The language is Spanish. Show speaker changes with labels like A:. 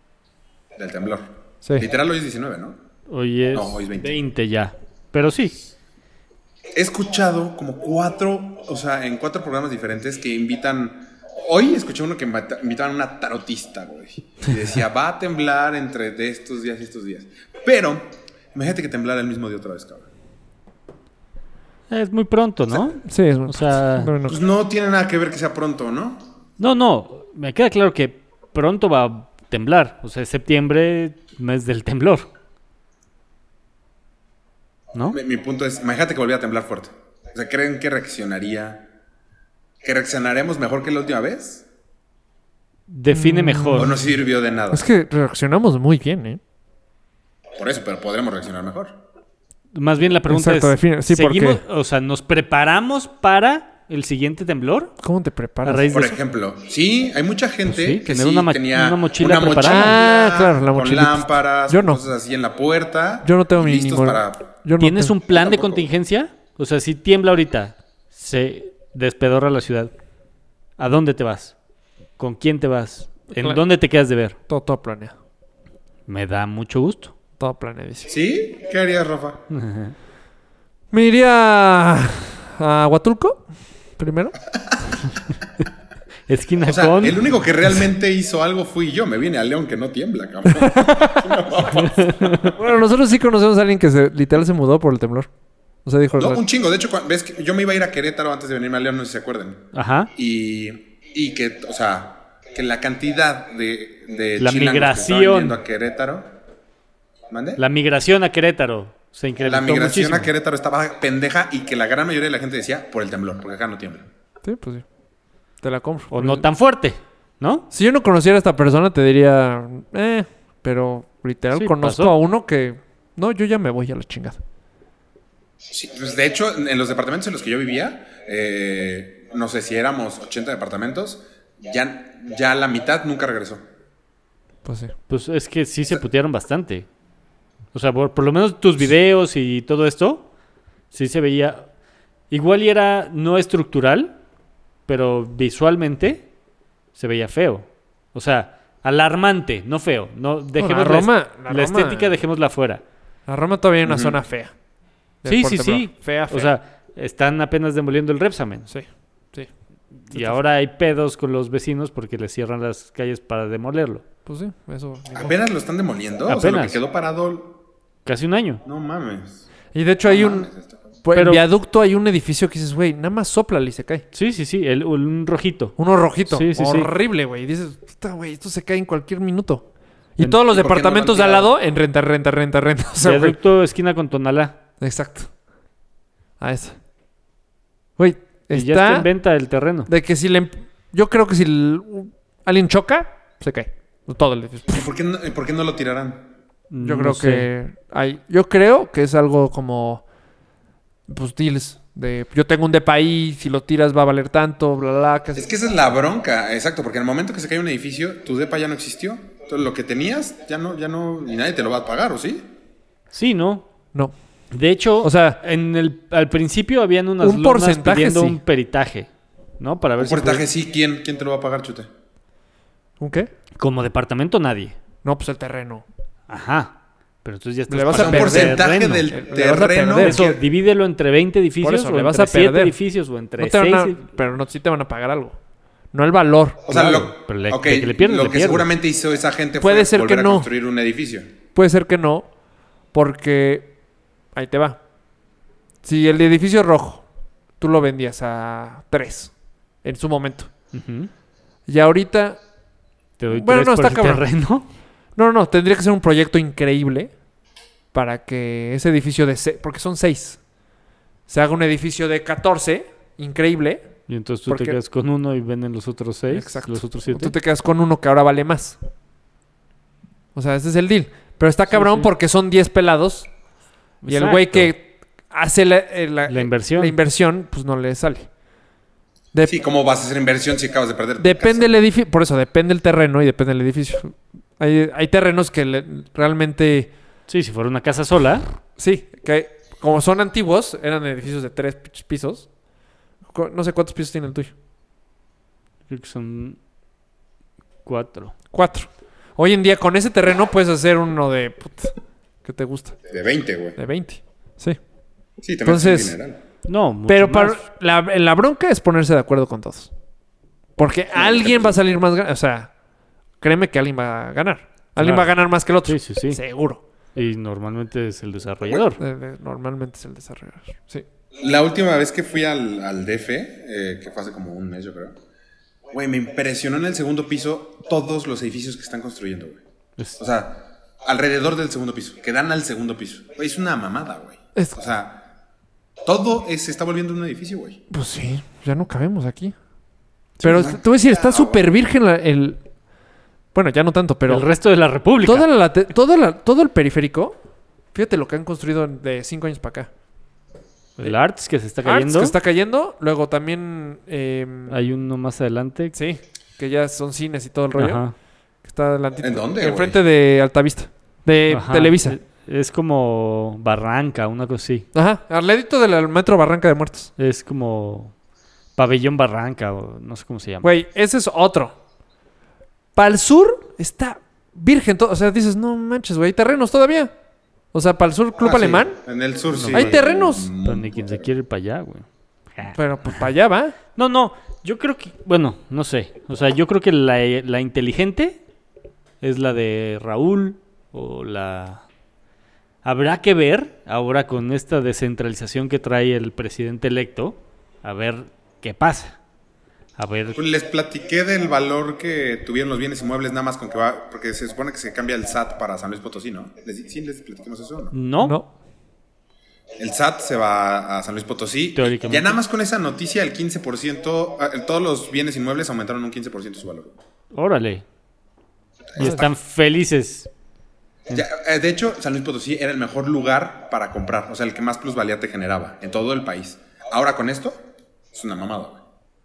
A: del temblor.
B: Sí.
A: Literal hoy es 19, ¿no?
C: Hoy es,
A: No, hoy es
C: 20.
A: 20.
C: ya. Pero sí.
A: He escuchado como cuatro, o sea, en cuatro programas diferentes que invitan Hoy escuché uno que invita- invitaban a una tarotista, güey. Y decía, va a temblar entre de estos días y estos días. Pero, imagínate que temblara el mismo día otra vez, cabrón.
C: Es muy pronto, ¿no?
B: Sí, es muy-
C: sea-
B: pero no.
A: Pues no tiene nada que ver que sea pronto, ¿no?
C: No, no, me queda claro que pronto va a temblar. O sea, septiembre, mes del temblor. ¿No?
A: Mi, mi punto es, imagínate que volviera a temblar fuerte. O sea, ¿creen que reaccionaría? ¿Que reaccionaremos mejor que la última vez?
C: Define
B: Mm,
A: ¿O
C: mejor.
A: no sirvió de nada?
B: Es que reaccionamos muy bien, ¿eh?
A: Por eso, pero podremos reaccionar mejor.
C: Más bien la pregunta
B: Exacto,
C: es,
B: define- sí, porque-
C: ¿seguimos, o sea, ¿nos preparamos para el siguiente temblor?
B: ¿Cómo te
C: A
B: preparas?
C: raíz de
A: Por
C: eso?
A: ejemplo, sí, hay mucha gente
C: Sí,
A: que
C: tener
A: sí
C: una ma-
A: tenía
C: una mochila preparada.
A: mochila
B: Ah, claro, la
A: con
B: mochilita.
A: lámparas,
B: Yo
A: con
B: no.
A: cosas así en la puerta.
B: Yo no tengo
A: y
B: mi
A: listos
B: ningún-
A: para
B: Yo no
C: ¿Tienes
B: tengo-
C: un plan de
A: tampoco.
C: contingencia? O sea, si tiembla ahorita, se despedorra la ciudad. ¿A dónde te vas? ¿Con quién te vas? ¿En
B: Claro.
C: dónde te quedas de ver?
B: Todo, todo planeado.
C: Me da mucho gusto.
B: Todo planeadísimo.
A: ¿Sí? ¿Qué harías, Rafa?
B: Me iría a Huatulco primero.
C: Esquina
A: O sea,
C: con...
A: el único que realmente hizo algo fui yo. Me vine a León que no tiembla, cabrón.
B: Bueno, nosotros sí conocemos a alguien que se, literal se mudó por el temblor. O sea, dijo...
A: No, un chingo. De hecho, cua- ves que yo me iba a ir a Querétaro antes de venirme a León, no sé si se acuerdan.
C: Ajá.
A: Y, y que, o sea, que la cantidad de, de
C: La
A: chilangos que estaban
C: migración.
A: yendo a Querétaro. ¿Mande?
C: La migración a Querétaro se incrementó
A: La migración
C: muchísimo.
A: a Querétaro estaba pendeja y que la gran mayoría de la gente decía por el temblor, porque acá no tiembla.
B: Sí, pues sí. Te la compro.
C: O no tan fuerte, ¿no?
B: Si yo no conociera a esta persona, te diría... Eh, pero literal
C: Sí,
B: conozco
C: pasó.
B: a uno que... No, yo ya me voy a la chingada.
A: Sí, pues, de hecho, en los departamentos en los que yo vivía, eh, no sé si éramos 80 departamentos, ya, ya la mitad nunca regresó.
B: Pues sí.
C: Pues es que sí se putearon bastante. O sea, por, por lo menos tus videos y todo esto, sí se veía. Igual y era no estructural, pero visualmente se veía feo. O sea, alarmante, no feo. No, dejemos la,
B: Roma-
C: est-
B: la
C: la
B: Roma-
C: estética, dejémosla fuera.
B: La Roma todavía hay una zona fea. de-
C: Sí,
B: por
C: sí,
B: temblor.
C: sí.
B: Fea, fea.
C: O sea, están apenas demoliendo el Repsamen.
B: Sí, sí.
C: Y ahora hay pedos con los vecinos porque les cierran las calles para demolerlo.
B: Pues sí, eso. ni modo.
A: Apenas lo están demoliendo, o sea, lo que
C: Apenas.
A: quedó parado,
C: Casi un año.
A: no mames. este,
B: Y de hecho hay un... Pues, En
C: Pero-
B: viaducto hay un edificio que dices, güey, nada más sopla y se cae.
C: Sí, sí, sí, el, un rojito.
B: Uno rojito.
C: Sí, sí, sí.
B: horrible, güey. Y Dices, puta, güey, esto se cae en cualquier minuto. Y todos los
A: ¿Y por qué no lo
B: departamentos de
A: han
B: al
A: tirado?
B: lado en renta, renta, renta, renta. O sea, güey,
C: Viaducto esquina con Tonalá.
B: Exacto. A esa. Güey,
C: Y ya está
B: está...
C: en venta el terreno.
B: de que si le... emp- Yo creo que si el- un- alguien choca, se cae. Todo el edificio. Mm,
A: ¿Y por qué no, por qué no lo tirarán?
B: Yo
C: No
B: creo
C: sé.
B: que hay, yo creo que es algo como pues deals de yo tengo un de país, si lo tiras va a valer tanto, bla bla, bla, que
A: Es que esa es la bronca, exacto, porque en el momento que se cae un edificio, tu depa ya no existió. Entonces, lo que tenías, ya no, ya no, y nadie te lo va a pagar, ¿o sí?
C: Sí, ¿no?
B: no.
C: De hecho,
B: O sea,
C: en el, al principio habían unas
B: un
C: lonas
B: porcentaje,
C: pidiendo
B: sí.
C: un peritaje, ¿no? Para ver
A: Un
C: si...
A: portaje sí, ¿quién, ¿quién te lo va a pagar, chute?
B: ¿Un qué?
C: fue- Como departamento nadie.
B: No, pues el terreno.
C: Ajá. Pero entonces ya estás...
B: Le vas
A: O sea,
B: a
A: un
B: perder
A: porcentaje
C: terreno.
A: del
B: Le vas a
A: terreno.
B: perder.
C: Eso,
A: que-
C: divídelo entre 20 edificios
B: Por eso,
C: o
B: le
C: entre
B: vas a
C: 7
B: perder.
C: edificios o entre
B: No te
C: 6...
B: van a- pero no sí te van a pagar algo. No el valor.
A: O sea,
C: Claro,
A: lo,
C: pero le-
A: ok,
C: de que le pierdes,
A: lo
C: le
A: que
C: pierdes.
A: seguramente hizo esa gente
B: Puede
A: fue
B: ser
A: volver
B: que
A: a
B: no.
A: construir un edificio.
B: Puede ser que no porque ahí te va. Si el edificio rojo tú lo vendías a 3 en su momento.
C: Ujú.
B: Y ahorita
C: Te doy
B: Bueno,
C: tres
B: no,
C: por
B: está
C: el
B: cabrón.
C: terreno.
B: No, no, tendría que ser un proyecto increíble para que ese edificio de... se- porque son seis. Se haga un edificio de 14, increíble.
C: Y entonces tú
B: ¿Por
C: te
B: qué?
C: quedas con uno y venden los otros seis, los otros siete.
B: Tú te quedas con uno que ahora vale más. O sea, ese es el deal. Pero está cabrón
C: sí.
B: porque son 10 pelados y el güey
C: Exacto.
B: que hace la, eh,
C: La inversión.
B: la inversión, pues no le sale. De-
A: Sí, este ¿cómo vas a hacer inversión si acabas de perder? tu
B: Depende
A: casa?
B: el edificio, por eso depende el terreno y depende el edificio. Hay, hay terrenos que le- realmente...
C: Sí, si fuera una casa sola,
B: Sí, que como son antiguos, eran edificios de tres pinches pisos. Co- No sé cuántos pisos tiene el tuyo.
C: creo que son cuatro.
B: Cuatro. Hoy en día con ese terreno puedes hacer uno de... puta, ¿Qué te gusta?
A: De 20, güey.
B: De 20. Sí.
A: Sí, te metes un
B: Entonces-
A: dineral.
C: No, mucho
B: Pero
C: más.
B: para, la, la bronca es ponerse de acuerdo con todos. Porque alguien va a salir más... gan- O sea, créeme que alguien va a ganar. Alguien
C: Claro.
B: va a ganar más que el otro.
C: Sí, sí, sí.
B: Seguro.
C: Y normalmente es el desarrollador.
B: Eh, eh, Normalmente es el desarrollador. Sí.
A: La última vez que fui al, al DF, eh, que fue hace como un mes, yo creo, güey, me impresionó en el segundo piso todos los edificios que están construyendo, güey.
C: Es-
A: O sea, alrededor del segundo piso, que dan al segundo piso. Güey, es una mamada, güey.
B: Es-
A: O sea, todo es- se está volviendo un edificio, güey.
B: Pues sí, ya no cabemos aquí. Pero
A: ¿no?
B: te voy a decir, está
A: Ah,
B: súper virgen la- el... Bueno, ya no tanto, pero...
C: el resto de la república.
B: Toda la late- toda la- todo el periférico, fíjate lo que han construido de cinco años para acá.
C: El Arts que se está
B: Arts,
C: cayendo.
B: que está cayendo, luego también... eh,
C: Hay uno más adelante.
B: sí, que ya son cines y todo el rollo.
C: Ajá.
B: Que está adelantito.
A: ¿En dónde, güey?
B: Enfrente de Altavista. De
C: Ajá.
B: Eh, Televisa.
C: Es, es como Barranca, una cosa así.
B: Ajá, al ladito del metro Barranca de Muertos.
C: Es como Pabellón Barranca, o no sé cómo se llama.
B: Güey, ese es otro. Para el sur está virgen. todo. O sea, dices, no manches, güey, hay terrenos todavía. O sea, para el sur, Club
A: Ah, sí,
B: Alemán.
A: En el sur, sí.
B: Hay
A: güey.
B: terrenos.
A: Mm,
C: Pero ni quien se quiere ir para allá, güey.
B: Pero pues para allá va.
C: No, no, yo creo que, bueno, no sé. O sea, yo creo que la, la inteligente es la de Raúl o la... Habrá que ver ahora con esta descentralización que trae el presidente electo, a ver qué pasa. A ver...
A: Pues Les platiqué del valor que tuvieron los bienes inmuebles nada más con que va, porque se supone que se cambia el SAT para San Luis Potosí, ¿no? Les, di- sí, les platicamos eso, o ¿no?
C: No,
A: El SAT se va a San Luis Potosí.
C: Teóricamente.
A: Ya nada más con esa noticia, el 15%, ah, todos los bienes inmuebles aumentaron un 15% su valor.
C: órale. Y están felices.
A: Ya, eh, de hecho, San Luis Potosí era el mejor lugar para comprar, o sea, el que más plusvalía te generaba en todo el país. Ahora con esto, es una mamada, güey.